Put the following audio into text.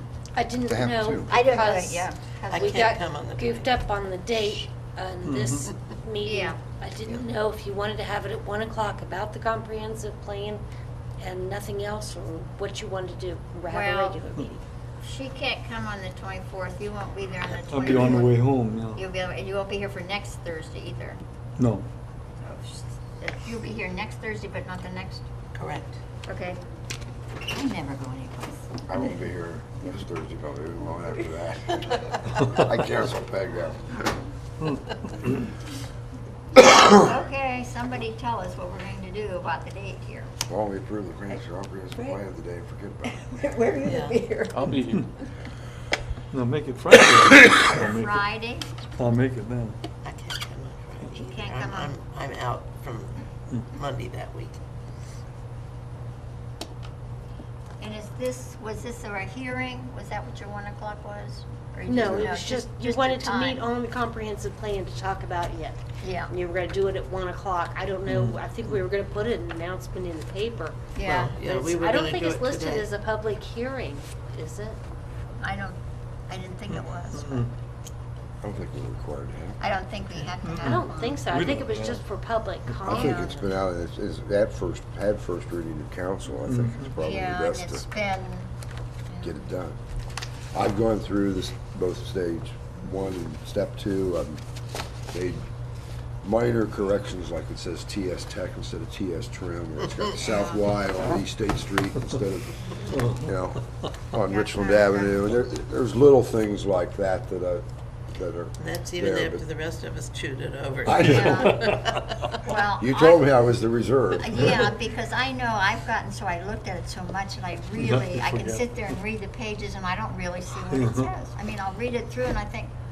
I didn't They have know to. I don't know, because yeah. I we can't got come on the goofed up on the date Mm-hmm. on this meeting. Yeah. I didn't know if you wanted to have it at one o'clock about the comprehensive plan and nothing else, or what you wanted to do, or have a Well- regular meeting. She can't come on the twenty-fourth, you won't be there on the twenty-fourth. I'll be on the way home, yeah. You'll be, and you won't be here for next Thursday either. No. So she's- You'll be here next Thursday, but not the next, Correct. okay? I never go anyplace. I won't be here this Thursday, probably even long after that. I canceled Peg out. Okay, somebody tell us what we're going to do about the date here. Well, we approved the grants, our grants were planned today, forget about it. Where are you gonna going be to be here? I'll be here. No, make it Friday. I'll make it, Friday? I'll make it then. I can't come on Friday. You either. can't I'm- come on- I'm, I'm out from Monday that week. And is this, was this a hearing? Was that what your 1 o'clock was? Or you No, just- it was just, you just a wanted to time? meet on the comprehensive plan to talk about it. Yeah, And you were gonna do it at one o'clock. I don't Mm-hmm. know, I think we were gonna put an announcement in the paper. yeah, Well, but Yeah, we it's- were I don't gonna think do it's it listed today. as a public hearing, is it? I don't, I didn't think it was. Mm-hmm. Mm. I don't think we're required to have. I don't think we had to have I Mm-hmm. don't think so. I We think it don't was know. just for public comment. I think it's been out, it's, it's at first, had first reading to council, I think it's probably Yeah, and best it's to been, get it done. I've gone through this, both stage one and step two, I've made minor corrections, like it says TS Tech instead of TS Trim, or it's got South Y on East State Street instead of, you know, on Richland Avenue, and there, there's little things like that that I, that are That's even there, after Hmm. but- the rest of us chewed it over. I know. know. well. You I- told me I was the reserve. Yeah, because I know I've gotten, so I looked at it so much and I really, I can forget. sit there and read the pages and I don't really see what it says. I mean, I'll read it through and I think,